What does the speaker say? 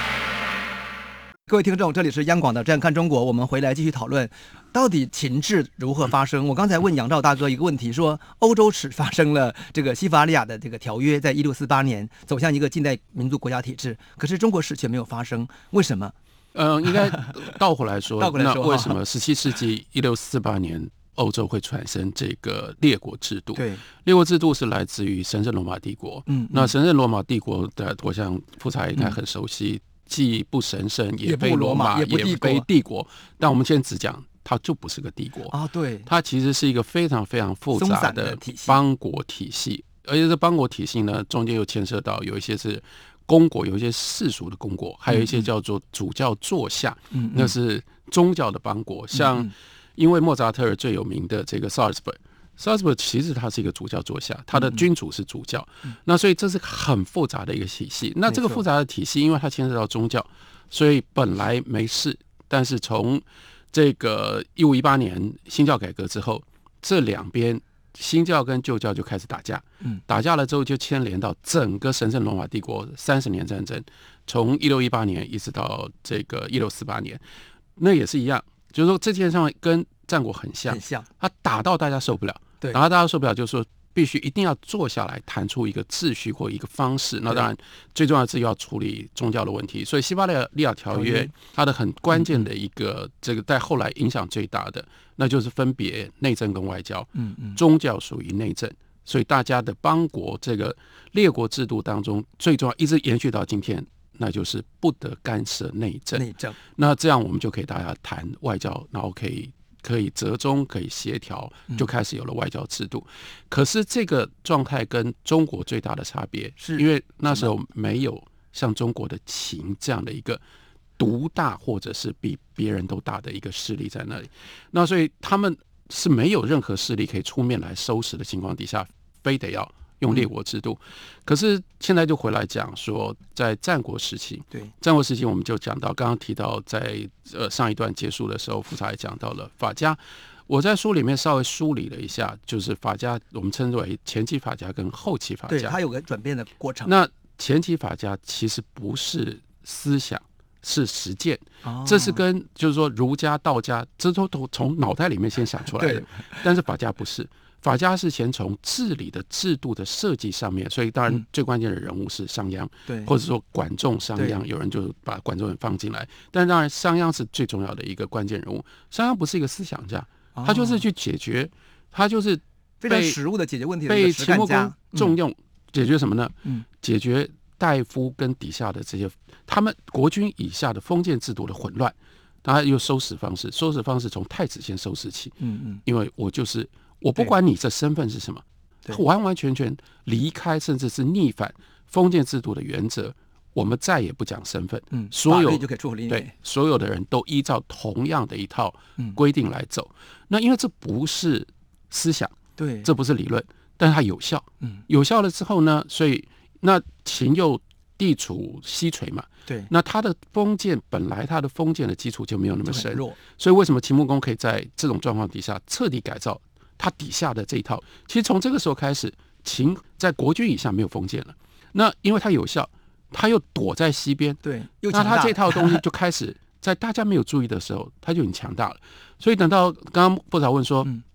各位听众，这里是央广的《这样看中国》，我们回来继续讨论，到底情治如何发生？我刚才问杨照大哥一个问题，说欧洲史发生了这个西法利亚的这个条约，在一六四八年走向一个近代民族国家体制，可是中国史却没有发生，为什么？嗯，应该倒回来说， 倒回来说那为什么十七世纪一六四八年欧洲会产生这个列国制度？，对，列国制度是来自于神圣罗马帝国。嗯，那嗯神圣罗马帝国的，我想富察应该很熟悉，既不神圣，也不非罗罗马也也不帝国非帝国。但我们现在只讲，它就不是个帝国，啊，对，它其实是一个非常非常复松杂散的体系邦国体系，而且这邦国体系呢，中间又牵涉到有一些是公国，有一些世俗的公国，还有一些叫做主教座下，嗯，那嗯是宗教的邦国。像嗯因为莫扎特尔最有名的这个 Salzburg。Salzburg 其实它是一个主教座下，它嗯的君主是主教，那所以这是很复杂的一个体系。那这个没错复杂的体系，因为它牵涉到宗教，所以本来没事，但是从这个一五一八年新教改革之后，这两边新教跟旧教就开始打架，嗯打架了之后就牵连到整个神圣罗马帝国三十年战争，从一六一八年一直到这个一六四八年，那也是一样，就是说这件事上跟战国很像很，像，他打到大家受不了，对打到大家受不了，就是说必须一定要坐下来谈出一个秩序或一个方式。那当然，最重要的是要处理宗教的问题。所以《西巴利亚条条约约》嗯它的很关键的一个，这个在后来影响最大的，那就是分别内政跟外交。嗯嗯，宗教属于内政，所以大家的邦国这个列国制度当中，最重要一直延续到今天，那就是不得干涉内政。内政，那这样我们就可以大家谈外交，然后可以可以折中，可以协调，嗯就开始有了外交制度。可是这个状态跟中国最大的差别，是因为那时候没有像中国的秦这样的一个独大或者是比别人都大的一个势力在那里，那所以他们是没有任何势力可以出面来收拾的情况底下，非得要。用列国制度，嗯可是现在就回来讲说，在战国时期，对，战国时期，我们就讲到，刚刚提到在呃上一段结束的时候，富察也讲到了法家。我在书里面稍微梳理了一下，就是法家，我们称之为前期法家跟后期法对，家它。有个转变的过程，那前期法家其实不是思想，是实践。哦这是跟就是说儒家、道家，这都都从脑袋里面先想出来的对。但是法家不是，法家是先从治理的制度的设计上面，所以嗯当然最关键的人物是商鞅，对或者说管仲、商鞅，有人就把管仲也放进来。但当然，商鞅是最重要的一个关键人物。商鞅不是一个思想家，他就是哦去解决，他就是非常被实务的解决问题的一被个实秦干穆家公，重用，解决什么呢？嗯解决大夫跟底下的这些他们国君以下的封建制度的混乱，然后又收拾方式，收拾方式从太子先收拾起，嗯嗯因为我就是我不对管你这身份是什么对，完完全全离开甚至是逆反封建制度的原则，我们再也不讲身份，嗯，所法律有就可以处理你，对，所有的人都依照同样的一套嗯规定来走。那因为这不是思想，对，这不是理论，但它有效。嗯有效了之后呢，所以那秦又地处西陲嘛，对，那它的封建本来它的封建的基础就没有那么就很深，弱，所以为什么秦穆公可以在这种状况底下彻底改造他底下的这一套？其实从这个时候开始，秦在国君以下没有封建了。那因为它有效，它又躲在西边，对， 又那强他大这套东西就开始在大家没有注意的时候，他就很强大了。所以等到刚刚不少问说，嗯